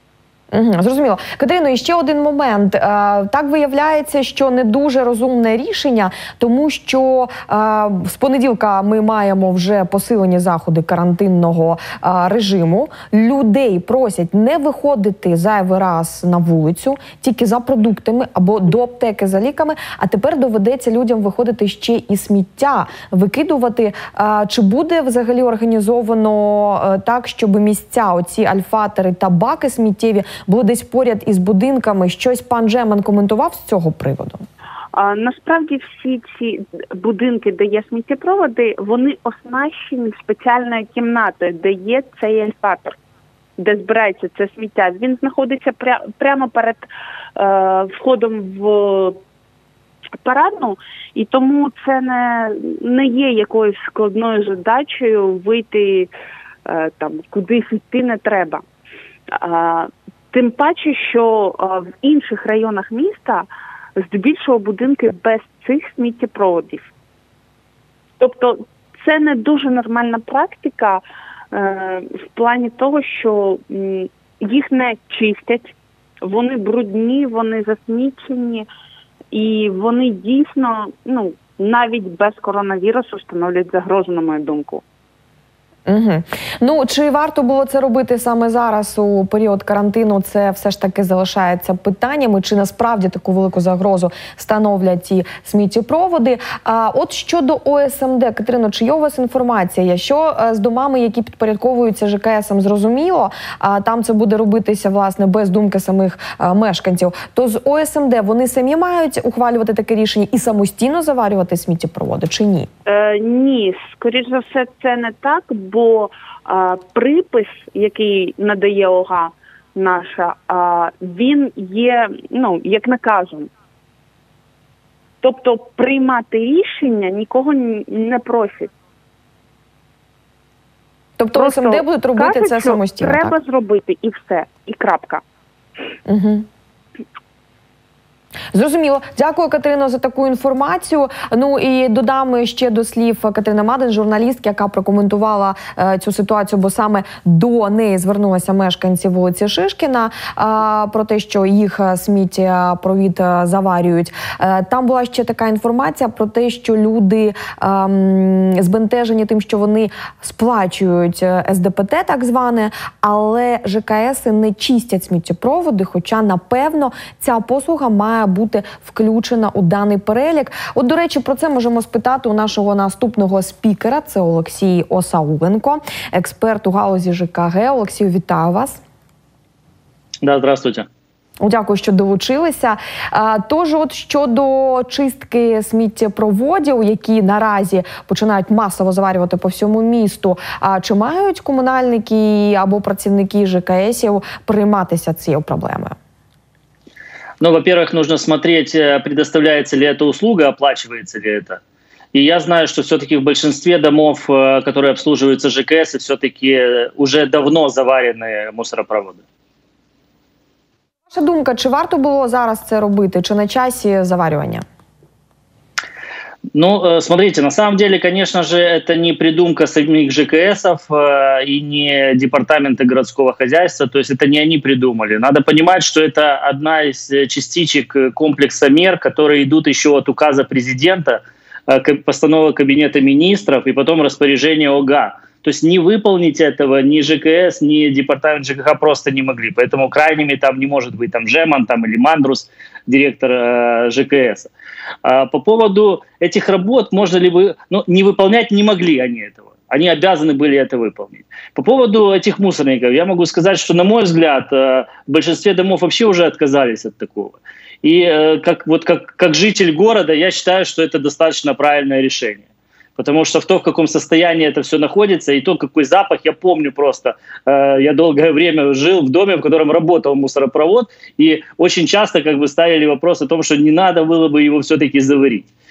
Угу, Зрозуміло, Катерино, і ще один момент. Е, так виявляється, що не дуже розумне рішення, тому що е, з понеділка ми маємо вже посилені заходи карантинного е, режиму. Людей просять не виходити зайвий раз на вулицю, тільки за продуктами або до аптеки за ліками. А тепер доведеться людям виходити ще і сміття викидувати. Чи буде взагалі організовано так, щоб місця, оці альфатери та баки сміттєві були десь поряд із будинками. Щось пан Джеман коментував з цього приводу. Насправді всі ці будинки, де є сміттєпроводи, вони оснащені спеціальною кімнатою, де є цей ельфатор, де збирається це сміття. Він знаходиться пря- прямо перед е, входом в парадну, і тому це не, не є якоюсь складною задачею вийти е, там кудись йти не треба. Тим паче, що а, в інших районах міста здебільшого будинки без цих сміттєпроводів. Тобто це не дуже нормальна практика е, в плані того, що їх не чистять, вони брудні, вони засмічені, і вони дійсно, ну, навіть без коронавірусу становлять загрозу, на мою думку. Угу. Ну чи варто було це робити саме зараз у період карантину? Це все ж таки залишається питаннями. Чи насправді таку велику загрозу становлять ті сміттєпроводи? А от щодо ОСМД, Катерино, чи є у вас інформація? Якщо е, з домами, які підпорядковуються ЖКСам, зрозуміло, а там це буде робитися власне без думки самих е, мешканців, то з ОСМД вони самі мають ухвалювати таке рішення і самостійно заварювати сміттєпроводи чи ні? Е, ні, скоріш за все, це не так, бо е, припис, який надає ОГА наша, е, він є, ну, як наказом. Тобто приймати рішення нікого не просять. Тобто Просто ОСМД будуть робити кажуть, це самостійно. Треба так? зробити і все, і крапка. Угу. Зрозуміло, дякую Катерино за таку інформацію. Ну і додам ще до слів Катерина Мадин, журналістки, яка прокоментувала е, цю ситуацію, бо саме до неї звернулися мешканці вулиці Шишкіна е, про те, що їх е, сміттєпровід е, заварюють. Е, там була ще така інформація про те, що люди ем, збентежені тим, що вони сплачують е, СДПТ, так зване, але ЖКС не чистять сміттєпроводи. Хоча, напевно, ця послуга має бути включена у даний перелік. От, до речі, про це можемо спитати у нашого наступного спікера. Це Олексій Осауленко, експерт у галузі ЖКГ. Олексію, вітаю вас. Да, здравствуйте. Дякую, що долучилися. Тож, от щодо чистки сміттєпроводів, які наразі починають масово заварювати по всьому місту. Чи мають комунальники або працівники ЖКСів прийматися цією проблемою? Ну, во-первых, нужно смотреть, э, предоставляется ли эта услуга, оплачивается ли это. И я знаю, что все-таки в большинстве домов, э, которые обслуживаются ЖКС, все-таки уже давно заварены мусоропроводы. Ваша думка, чи варто було зараз це робити, чи на часі заварювання? Ну, э, смотрите, на самом деле, конечно же, это не придумка самих ЖКСов э, и не департамента городского хозяйства, то есть это не они придумали. Надо понимать, что это одна из э, частичек э, комплекса мер, которые идут еще от указа президента, э, постановы Кабинета министров и потом распоряжения ОГА. То есть не выполнить этого ни ЖКС, ни департамент ЖКХ просто не могли. Поэтому крайними там не может быть там Жеман там, или Мандрус, директор э, ЖКС. А по поводу этих работ, можно ли вы... Ну, не выполнять не могли они этого. Они обязаны были это выполнить. По поводу этих мусорников, я могу сказать, что, на мой взгляд, э, в большинстве домов вообще уже отказались от такого. И э, как, вот как, как житель города, я считаю, что это достаточно правильное решение. Потому что в то, в каком состоянии это все находится, и то, какой запах, я помню просто. Э, я долгое время жил в доме, в котором работал мусоропровод, и очень часто как бы ставили вопрос о том, что не надо было бы его все-таки заварить.